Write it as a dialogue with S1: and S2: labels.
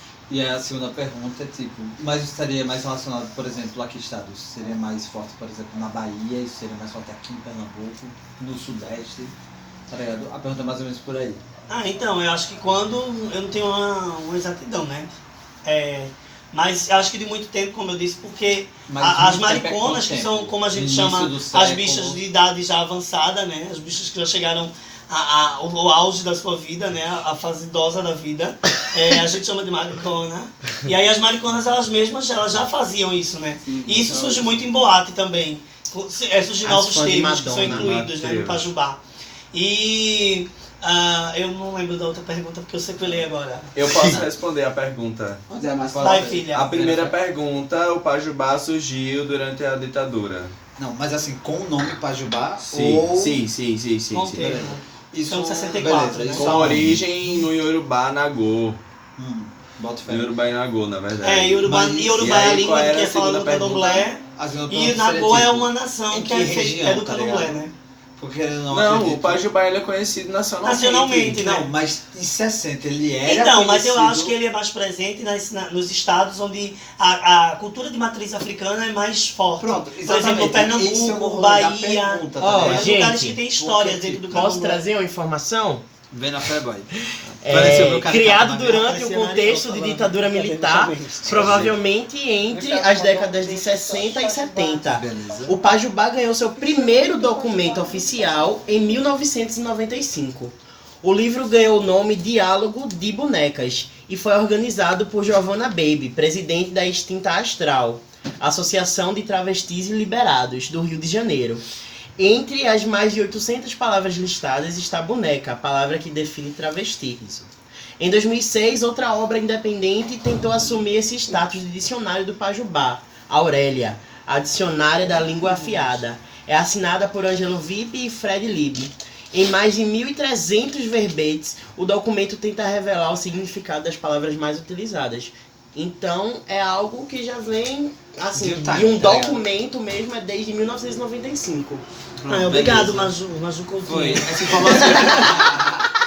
S1: E a segunda pergunta é tipo, mas isso estaria mais relacionado, por exemplo, a que estado? Isso seria mais forte, por exemplo, na Bahia, isso seria mais forte aqui em Pernambuco, no Sudeste, tá ligado? A pergunta é mais ou menos por aí.
S2: Ah, então, eu acho que quando. Eu não tenho uma, uma exatidão, né? É, mas eu acho que de muito tempo, como eu disse, porque
S1: Mas
S2: a- as
S1: muito tempo é quanto
S2: mariconas, que são,
S1: tempo?
S2: como a gente
S1: Início
S2: chama,
S1: do
S2: as
S1: século?
S2: bichas de idade já avançada, né? As bichas que já chegaram a- a- ao ao auge da sua vida, né? A a fase idosa da vida. É, a gente chama de maricona. E aí as mariconas, elas mesmas, elas já faziam isso, né? E isso surge muito em boate também. Co- se- É, surgem
S3: As
S2: novos
S3: fãs de
S2: termos que são
S3: Madonna,
S2: incluídos né, no
S4: Mateus.
S2: Pajubá. E ah, eu não lembro da outra pergunta porque eu sequelei agora.
S4: Eu posso responder a pergunta.
S5: Onde é mais
S2: Vai,
S5: fácil?
S2: filha.
S4: A primeira pergunta, o Pajubá surgiu durante a ditadura.
S1: Não, mas assim, com o nome Pajubá
S4: Sim,
S1: ou...
S4: sim, sim, sim, sim.
S2: Bom
S4: sim.
S2: termo.
S1: Isso é
S2: São 64, né?
S4: Com origem no Yorubá Nagô.
S1: Hum, bota fé.
S4: É. Yorubá e Nagô, na verdade.
S2: É, Yorubá,
S1: Mas-
S2: Yorubá
S4: e
S2: é a
S4: aí,
S2: língua
S4: qual
S2: que
S4: era
S2: é
S4: a
S2: falada
S4: segunda
S2: no
S4: pergunta?
S2: candomblé.
S1: A segunda
S2: E
S1: pergunta seria,
S2: Nagô é
S1: tipo,
S2: uma nação
S1: em
S2: que,
S1: que
S2: é, feita, é
S1: região,
S2: do
S1: tá
S2: candomblé,
S1: ligado?
S2: né?
S1: Porque ele não
S4: Não,
S1: acredito.
S4: o Pajubá ele é conhecido nacionalmente.
S2: Nacionalmente, né?
S1: Não, mas em 60 ele era
S2: Então, mas eu
S1: conhecido-
S2: acho que ele é mais presente nas- na- nos estados onde a, a cultura de matriz africana é mais forte.
S1: Pronto,
S2: Por exemplo,
S1: exatamente. Esse é o
S2: Pernambuco,
S1: nome da
S2: Bahia,
S1: pergunta,
S3: Ó,
S1: tá
S2: é,
S1: ligado?
S3: gente,
S2: lugares que tem história
S1: porque, tipo,
S2: dentro do
S3: Posso
S2: candomblé.
S3: trazer uma informação?
S1: Vem na fé, boy.
S3: É,
S1: Pareceu meu cara
S3: criado
S1: que tava
S3: durante o
S2: Parecia
S3: contexto de
S2: Maria
S3: ditadura militar, provavelmente entre as décadas de 60 e 70.
S1: Beleza.
S3: O Pajubá ganhou seu primeiro documento oficial em 1995. O livro ganhou o nome Diálogo de Bonecas e foi organizado por Giovanna Baby, presidente da extinta Astral, Associação de Travestis e Liberados do Rio de Janeiro. Entre as mais de 800 palavras listadas está boneca, a palavra que define travesti. Em 2006, outra obra independente tentou assumir esse status de dicionário do Pajubá, Aurélia, a dicionária da língua afiada. É assinada por Ângelo Vipe e Fred Lieb. Em mais de 1.300 verbetes, o documento tenta revelar o significado das palavras mais utilizadas. Então, é algo que já vem, assim,
S1: De um time,
S3: de um
S1: tá ligado?
S3: documento mesmo, é desde 1995.
S2: Ah,
S1: Beleza.
S2: obrigado, Maju, Maju Coutinho.
S1: Foi. Essa informação.